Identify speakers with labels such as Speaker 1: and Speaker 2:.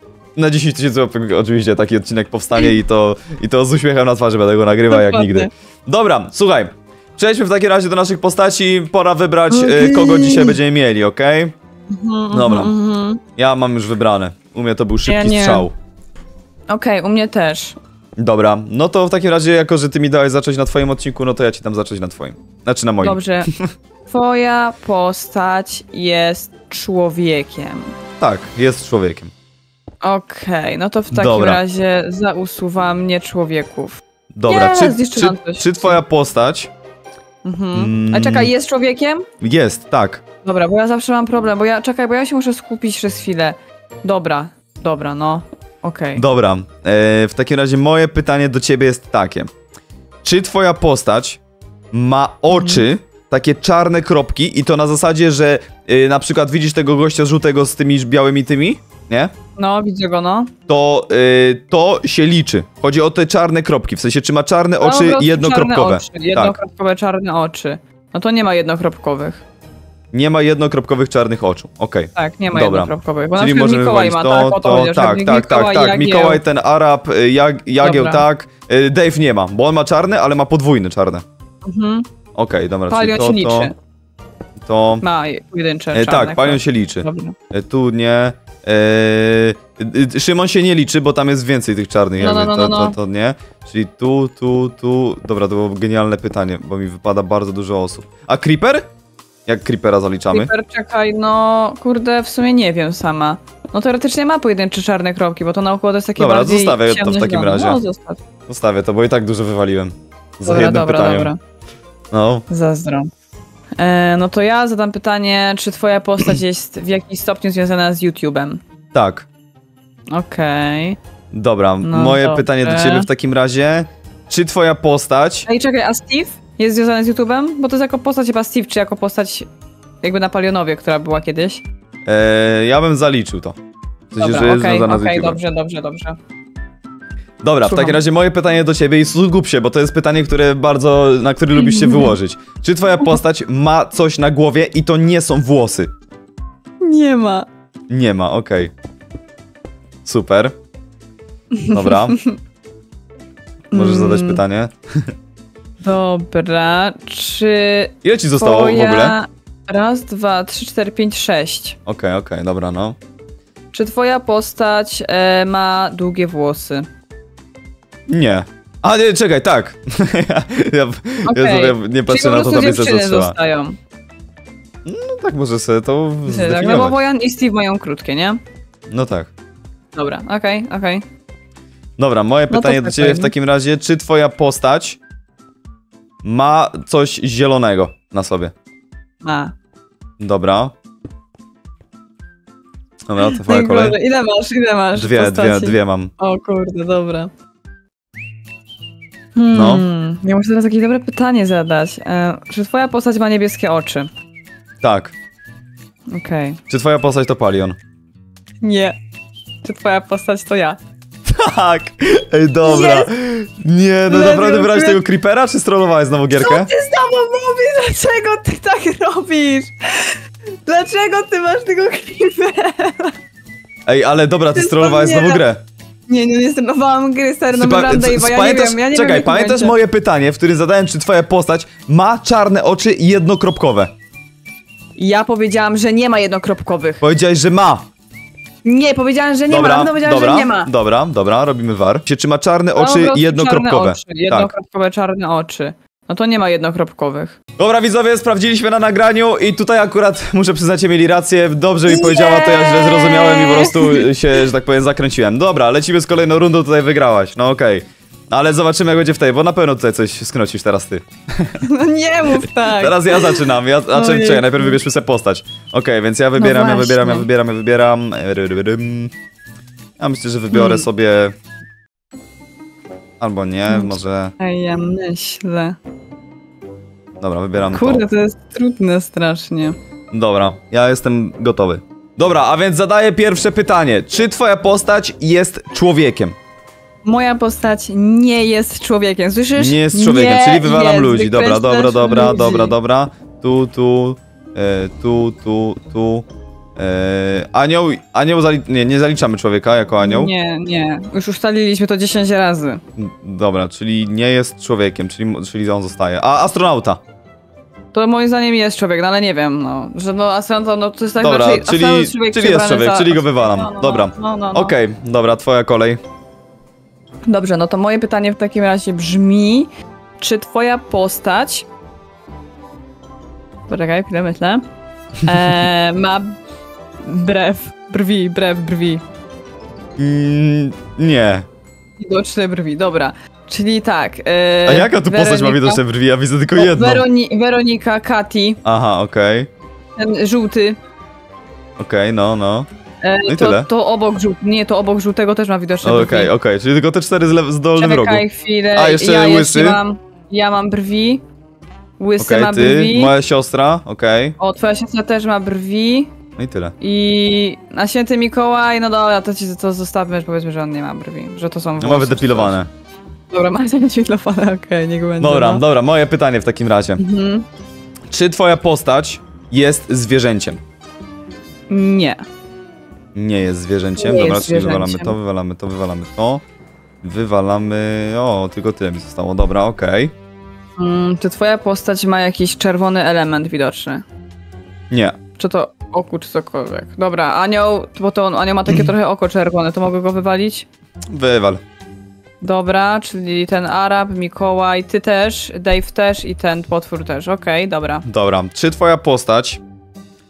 Speaker 1: Na 10 tysięcy łapek oczywiście taki odcinek powstanie i to, i to z uśmiechem na twarzy będę go nagrywał jak nigdy. Dobra, słuchaj, przejdźmy w takim razie do naszych postaci, pora wybrać,
Speaker 2: Okej.
Speaker 1: kogo dzisiaj będziemy mieli, okej?
Speaker 2: Mhm,
Speaker 1: Dobra.
Speaker 2: mhm.
Speaker 1: Ja mam już wybrane. U mnie to był szybki
Speaker 2: Ja nie.
Speaker 1: strzał.
Speaker 2: Okej, u mnie też.
Speaker 1: Dobra, no to w takim razie, jako że ty mi dałeś zacząć na twoim odcinku, no to ja ci tam zacząć na twoim. Znaczy na moim.
Speaker 2: Dobrze. Twoja postać jest człowiekiem.
Speaker 1: Tak, jest człowiekiem.
Speaker 2: Okej, no to w takim
Speaker 1: Dobra.
Speaker 2: razie zausuwam nie człowieków.
Speaker 1: Dobra,
Speaker 2: Nie,
Speaker 1: czy, czy, czy twoja postać
Speaker 2: Mhm.
Speaker 1: Mm.
Speaker 2: A czekaj, jest człowiekiem?
Speaker 1: jest, tak.
Speaker 2: Dobra, bo ja zawsze mam problem, bo ja, czekaj, bo ja się muszę skupić przez chwilę. Dobra, dobra, no. Okej.
Speaker 1: Dobra, e, w takim razie moje pytanie do ciebie jest takie. Czy twoja postać ma oczy,
Speaker 2: Mhm.
Speaker 1: takie czarne kropki i to na zasadzie, że e, na przykład widzisz tego gościa żółtego z tymi białymi tymi, nie?
Speaker 2: No, widzę go, no.
Speaker 1: to, y, to się liczy. Chodzi o te czarne kropki, w sensie czy ma czarne
Speaker 2: No,
Speaker 1: oczy
Speaker 2: prostu
Speaker 1: jednokropkowe.
Speaker 2: Czarne oczy, jednokropkowe czarne oczy. No to nie ma jednokropkowych.
Speaker 1: Nie ma jednokropkowych czarnych oczu. Okej.
Speaker 2: Tak, nie ma
Speaker 1: Dobra.
Speaker 2: jednokropkowych. Bo
Speaker 1: Czyli możemy
Speaker 2: Mikołaj ma,
Speaker 1: to,
Speaker 2: tak? To,
Speaker 1: to, tak, tak, tak,
Speaker 2: Mikołaj,
Speaker 1: tak.
Speaker 2: Jagieł.
Speaker 1: Mikołaj, ten Arab, y, Jag, Jagieł,
Speaker 2: Dobra.
Speaker 1: tak. Y, Dave nie ma, bo on ma czarne, ale ma podwójne czarne.
Speaker 2: Mhm.
Speaker 1: Okej, dobra,
Speaker 2: Palion się
Speaker 1: to, to,
Speaker 2: liczy.
Speaker 1: to...
Speaker 2: Ma pojedyncze
Speaker 1: E, tak, Palion się liczy. Tu nie. E, Szymon się nie liczy, bo tam jest więcej tych czarnych,
Speaker 2: No, no, no,
Speaker 1: to,
Speaker 2: no,
Speaker 1: to,
Speaker 2: no.
Speaker 1: to nie. Czyli tu, tu, tu. Dobra, to było genialne pytanie, bo mi wypada bardzo dużo osób. A Creeper? Jak Creepera zaliczamy?
Speaker 2: Creeper, czekaj, no kurde, w sumie nie wiem sama. No teoretycznie ma pojedyncze czarne kropki, bo to naokoło to jest takie
Speaker 1: Dobra,
Speaker 2: bardziej
Speaker 1: zostawię to w takim razie.
Speaker 2: No, zostaw.
Speaker 1: Zostawię to, bo i tak dużo wywaliłem. Za
Speaker 2: Dobra,
Speaker 1: jednym
Speaker 2: dobra,
Speaker 1: pytaniem.
Speaker 2: dobra.
Speaker 1: No,
Speaker 2: Zazdro. E, no to ja zadam pytanie, czy twoja postać jest w jakimś stopniu związana z YouTube'em?
Speaker 1: tak.
Speaker 2: Okej.
Speaker 1: Dobra,
Speaker 2: No
Speaker 1: moje pytanie do ciebie w takim razie. Czy twoja postać.
Speaker 2: Ej, czekaj, a Steve jest związany z YouTube'em? Bo to jest jako postać chyba Steve, czy jako postać jakby na Palionowie, która była kiedyś?
Speaker 1: E, ja bym zaliczył to. W sensie,
Speaker 2: Dobra,
Speaker 1: że jest
Speaker 2: okej,
Speaker 1: związana z
Speaker 2: okej,
Speaker 1: YouTube'em.
Speaker 2: dobrze, dobrze, dobrze.
Speaker 1: Dobra, w
Speaker 2: Słucham.
Speaker 1: takim razie moje pytanie do ciebie i zgub się, bo to jest pytanie, które bardzo, na które lubisz się wyłożyć. Czy twoja postać ma coś na głowie i to nie są włosy?
Speaker 2: Nie ma.
Speaker 1: Nie ma, okej. Super. Dobra. Możesz zadać
Speaker 2: Mm.
Speaker 1: pytanie.
Speaker 2: Dobra, czy
Speaker 1: Ile ci zostało
Speaker 2: twoja...
Speaker 1: w ogóle?
Speaker 2: Raz, dwa, trzy, cztery, pięć, sześć.
Speaker 1: Okej, okej, dobra, no.
Speaker 2: Czy twoja postać e, ma długie włosy?
Speaker 1: Nie. A nie, czekaj, tak. ja, ja,
Speaker 2: Okej.
Speaker 1: ja sobie nie
Speaker 2: Czyli
Speaker 1: patrzę
Speaker 2: po
Speaker 1: na to
Speaker 2: dziewczyny
Speaker 1: trzeba.
Speaker 2: zostają.
Speaker 1: No tak, może sobie to
Speaker 2: Tak, no bo. Wojan i Steve mają krótkie, nie?
Speaker 1: No tak.
Speaker 2: Dobra, okej, okej.
Speaker 1: Dobra, moje
Speaker 2: No
Speaker 1: pytanie do
Speaker 2: tak
Speaker 1: ciebie w takim razie, czy twoja postać ma coś zielonego na sobie?
Speaker 2: Ma.
Speaker 1: Dobra. Dobra, to twoja kolej.
Speaker 2: Ile masz, ile masz
Speaker 1: Dwie, dwie, dwie mam.
Speaker 2: O kurde, dobra. Hmm,
Speaker 1: No.
Speaker 2: Ja muszę teraz jakieś dobre pytanie zadać. E, czy twoja postać ma niebieskie oczy?
Speaker 1: Tak.
Speaker 2: Okej.
Speaker 1: Czy twoja postać to Palion?
Speaker 2: Nie. Czy twoja postać to ja?
Speaker 1: Tak! Ej, dobra.
Speaker 2: Jest!
Speaker 1: Nie, no
Speaker 2: Lepiej
Speaker 1: naprawdę wybrałeś
Speaker 2: ukry-
Speaker 1: tego creepera, czy strollowałeś znowu gierkę?
Speaker 2: Ty znowu mówisz, dlaczego ty tak robisz? Dlaczego ty masz tego creepera?
Speaker 1: Ej, ale dobra, ty strollowałeś znowu grę.
Speaker 2: Nie, nie, nie strenowałam gry, stary, no ja nie wiem, ja nie
Speaker 1: Czekaj,
Speaker 2: wiem,
Speaker 1: pamiętasz
Speaker 2: będzie.
Speaker 1: moje pytanie, w którym zadałem, czy twoja postać ma czarne oczy i jednokropkowe?
Speaker 2: Ja powiedziałam, że nie ma jednokropkowych.
Speaker 1: Powiedziałeś, że ma.
Speaker 2: Nie, powiedziałam, że nie
Speaker 1: dobra,
Speaker 2: ma, no powiedziałam,
Speaker 1: dobra,
Speaker 2: że nie ma.
Speaker 1: dobra, dobra, robimy war. Czy ma czarne oczy
Speaker 2: prostu
Speaker 1: jednokropkowe?
Speaker 2: Czarne oczy,
Speaker 1: Tak.
Speaker 2: jednokropkowe czarne oczy. No to nie ma jednokropkowych.
Speaker 1: Dobra, widzowie, sprawdziliśmy na nagraniu i tutaj akurat, muszę przyznać, mieli rację. Dobrze mi powiedziała, to ja źle zrozumiałem i po prostu się, że tak powiem, zakręciłem. Dobra, lecimy z kolejną rundą, tutaj wygrałaś. No okej. Ale zobaczymy, jak będzie w tej, bo na pewno tutaj coś sknocisz teraz ty.
Speaker 2: No nie mów tak.
Speaker 1: Teraz ja zaczynam. Ja, a czekaj,
Speaker 2: Ojej.
Speaker 1: czekaj, najpierw wybierzmy sobie postać. Okej, więc ja wybieram, ja
Speaker 2: właśnie.
Speaker 1: wybieram, ja wybieram, ja wybieram. Ja myślę, że wybiorę
Speaker 2: Hmm.
Speaker 1: sobie... Albo nie,
Speaker 2: Hmm.
Speaker 1: może...
Speaker 2: Ej, ja myślę.
Speaker 1: Dobra, wybieram to.
Speaker 2: Kurde, to jest trudne strasznie.
Speaker 1: Dobra, ja jestem gotowy. Dobra, a więc zadaję pierwsze pytanie. Czy twoja postać jest człowiekiem?
Speaker 2: Moja postać nie jest człowiekiem, słyszysz?
Speaker 1: Nie jest człowiekiem,
Speaker 2: Nie
Speaker 1: czyli wywalam
Speaker 2: jest,
Speaker 1: ludzi. Dobra, dobra, dobra,
Speaker 2: ludzi.
Speaker 1: dobra, dobra. Tu, tu, e, tu, tu, tu. E, anioł, anioł zali nie, nie zaliczamy człowieka jako anioł.
Speaker 2: Nie, nie. Już ustaliliśmy to 10 razy.
Speaker 1: Dobra, czyli nie jest człowiekiem, czyli, czyli on zostaje. A astronauta.
Speaker 2: To moim zdaniem jest człowiek, no ale nie wiem, no. Że no astronaut, no to jest tak
Speaker 1: Dobra,
Speaker 2: raczej
Speaker 1: czyli-
Speaker 2: astronaut jest człowiek
Speaker 1: czyli jest człowiek,
Speaker 2: za-
Speaker 1: czyli go wywalam.
Speaker 2: No, no,
Speaker 1: Dobra.
Speaker 2: No, no, no.
Speaker 1: Okej, dobra, twoja kolej.
Speaker 2: Dobrze, no to moje pytanie w takim razie brzmi, czy twoja postać... Poczekaj, chwilę myślę. E, ma brew, brwi, brew, brwi.
Speaker 1: Mm, nie.
Speaker 2: Widoczne brwi, dobra. Czyli tak. E,
Speaker 1: A jaka tu postać ma
Speaker 2: Weronika-
Speaker 1: widoczne brwi? Ja widzę tylko
Speaker 2: o,
Speaker 1: jedną.
Speaker 2: Weroni Weronika, Kati,
Speaker 1: Aha, okej.
Speaker 2: ten żółty.
Speaker 1: Okej, no, no.
Speaker 2: E,
Speaker 1: No i
Speaker 2: to,
Speaker 1: tyle.
Speaker 2: to obok żółtego, nie, to obok żółtego też ma widoczne
Speaker 1: Okej, okej, czyli tylko te cztery z, lew- z dolnym rogu.
Speaker 2: Czekaj chwilę.
Speaker 1: A, jeszcze
Speaker 2: ja
Speaker 1: łysy?
Speaker 2: mam, ja mam brwi. Łysy
Speaker 1: Okej,
Speaker 2: ma
Speaker 1: ty,
Speaker 2: brwi.
Speaker 1: moja siostra, okej.
Speaker 2: O, twoja siostra też ma brwi.
Speaker 1: No i tyle.
Speaker 2: I na święty Mikołaj, no dobra, to ci to zostawmy, że powiedzmy, że on nie ma brwi. Że to są
Speaker 1: No
Speaker 2: włosy
Speaker 1: mamy
Speaker 2: czy coś.
Speaker 1: depilowane.
Speaker 2: Dobra, macie depilowane, okej, niech będzie.
Speaker 1: Dobra,
Speaker 2: no.
Speaker 1: dobra, moje pytanie w takim razie.
Speaker 2: Mhm.
Speaker 1: Czy twoja postać jest zwierzęciem?
Speaker 2: Nie.
Speaker 1: Nie jest zwierzęciem.
Speaker 2: Nie
Speaker 1: Dobra,
Speaker 2: jest
Speaker 1: czyli wywalamy
Speaker 2: zwierzęciem.
Speaker 1: to, wywalamy to, wywalamy to. Wywalamy... O, tylko tyle mi zostało. Dobra, okej.
Speaker 2: Mm, czy twoja postać ma jakiś czerwony element widoczny?
Speaker 1: Nie.
Speaker 2: Czy to oku, czy cokolwiek? Dobra, anioł, bo to on, anioł ma takie trochę oko czerwone, to mogę go wywalić?
Speaker 1: Wywal.
Speaker 2: Dobra, czyli ten Arab, Mikołaj, ty też, Dave też i ten potwór też. Okej, dobra.
Speaker 1: Dobra, czy twoja postać...